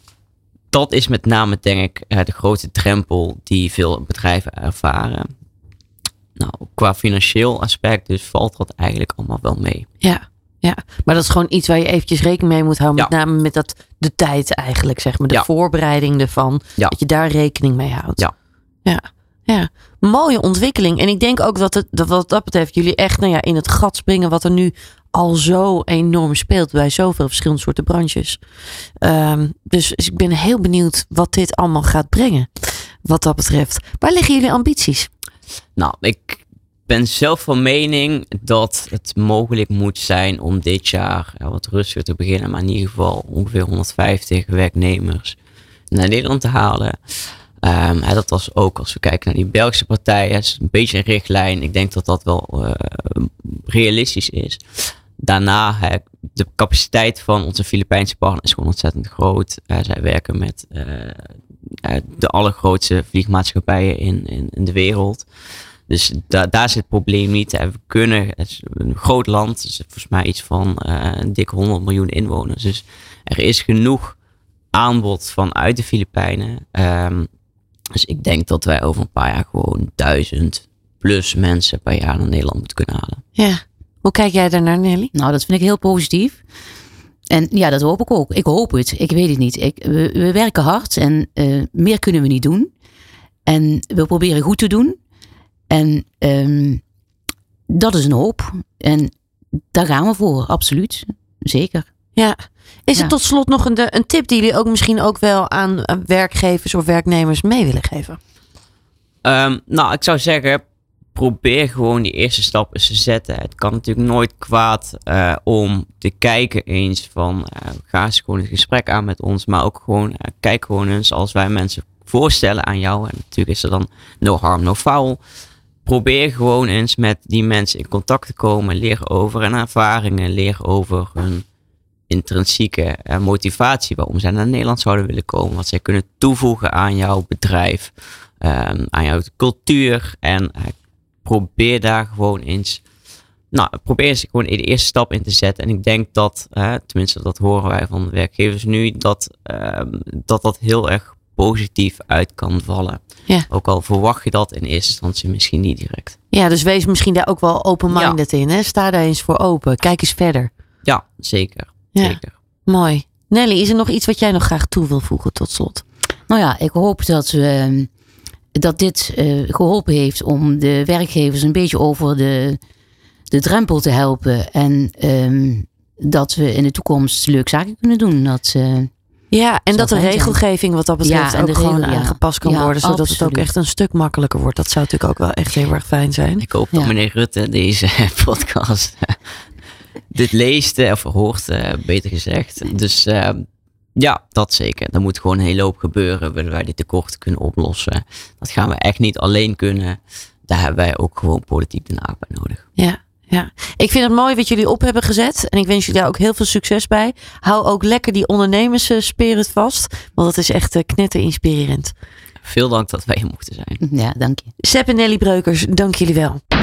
Dat is met name, denk ik, eh, de grote drempel die veel bedrijven ervaren. Nou, qua financieel aspect dus valt dat eigenlijk allemaal wel mee. Ja, ja, maar dat is gewoon iets waar je eventjes rekening mee moet houden. Ja. Met name met dat, de tijd eigenlijk, zeg maar. De Ja. voorbereiding ervan. Ja. Dat je daar rekening mee houdt. Ja. Ja, ja. Mooie ontwikkeling. En ik denk ook dat het, dat wat dat betreft, jullie echt nou ja, in het gat springen. Wat er nu al zo enorm speelt bij zoveel verschillende soorten branches. Ehm, dus ik ben heel benieuwd wat dit allemaal gaat brengen. Wat dat betreft. Waar liggen jullie ambities? Nou, ik ben zelf van mening dat het mogelijk moet zijn om dit jaar ja, wat rustiger te beginnen. Maar in ieder geval ongeveer 150 werknemers naar Nederland te halen. Ehm, hè, dat was ook als we kijken naar die Belgische partijen. Het is een beetje een richtlijn. Ik denk dat dat wel eh, realistisch is. Daarna, hè, de capaciteit van onze Filipijnse partner is gewoon ontzettend groot. Eh, zij werken met eh, de allergrootste vliegmaatschappijen in, in, de wereld. Dus da daar zit het probleem niet. En we kunnen, het is een groot land, dus volgens mij iets van een dikke 100 miljoen inwoners. Dus er is genoeg aanbod vanuit de Filipijnen. Ehm, dus ik denk dat wij over een paar jaar gewoon duizend plus mensen per jaar naar Nederland moeten kunnen halen. Ja. Hoe kijk jij daarnaar, Nelly? Nou, dat vind ik heel positief. En ja, dat hoop ik ook. Ik hoop het. Ik weet het niet. Ik, we, we werken hard en eh, meer kunnen we niet doen. En we proberen goed te doen. En ehm, dat is een hoop. En daar gaan we voor, absoluut. Zeker. Ja. Is Ja. er tot slot nog een, een tip die jullie ook misschien ook wel aan aan werkgevers of werknemers mee willen geven? Ehm, nou, ik zou zeggen, probeer gewoon die eerste stap eens te zetten. Het kan natuurlijk nooit kwaad eh, om te kijken eens van, eh, ga eens gewoon het gesprek aan met ons. Maar ook gewoon, eh, kijk gewoon eens als wij mensen voorstellen aan jou. En natuurlijk is er dan no harm, no foul. Probeer gewoon eens met die mensen in contact te komen. Leer over hun ervaringen. Leer over hun intrinsieke eh, motivatie. Waarom zij naar Nederland zouden willen komen. Wat zij kunnen toevoegen aan jouw bedrijf. ehm, aan jouw cultuur. En eh, probeer daar gewoon eens nou, probeer eens gewoon de eerste stap in te zetten. En ik denk dat, hè, tenminste dat horen wij van de werkgevers nu, dat ehm, dat, dat heel erg positief uit kan vallen. Ja. Ook al verwacht je dat in eerste instantie misschien niet direct. Ja, dus wees misschien daar ook wel open-minded in. Hè? Sta daar eens voor open. Kijk eens verder. Ja, zeker. Ja. zeker. Mooi. Nelly, is er nog iets wat jij nog graag toe wil voegen tot slot? Nou ja, ik hoop dat, we, dat dit eh, geholpen heeft om de werkgevers een beetje over de, de drempel te helpen. En ehm, dat we in de toekomst leuke zaken kunnen doen. Dat, eh, Ja, en dat de regelgeving wat dat betreft Ja, en ook de gewoon ja. aangepast kan Ja, worden. Zodat het ook echt een stuk makkelijker wordt. Dat zou natuurlijk ook wel echt heel erg fijn zijn. Ik hoop dat Ja. meneer Rutte deze podcast dit leest eh, of hoort, eh, beter gezegd. Dus ehm, ja, dat zeker. Er moet gewoon een hele hoop gebeuren. Willen wij die tekorten kunnen oplossen. Dat gaan we echt niet alleen kunnen. Daar hebben wij ook gewoon politiek de naak bij nodig. Ja, ja. Ik vind het mooi wat jullie op hebben gezet. En ik wens jullie daar ook heel veel succes bij. Hou ook lekker die ondernemers-spirit vast. Want dat is echt eh, knetter inspirerend. Veel dank dat wij hier mochten zijn. ja, dank je. Sepp en Nelly Breukers, dank jullie wel.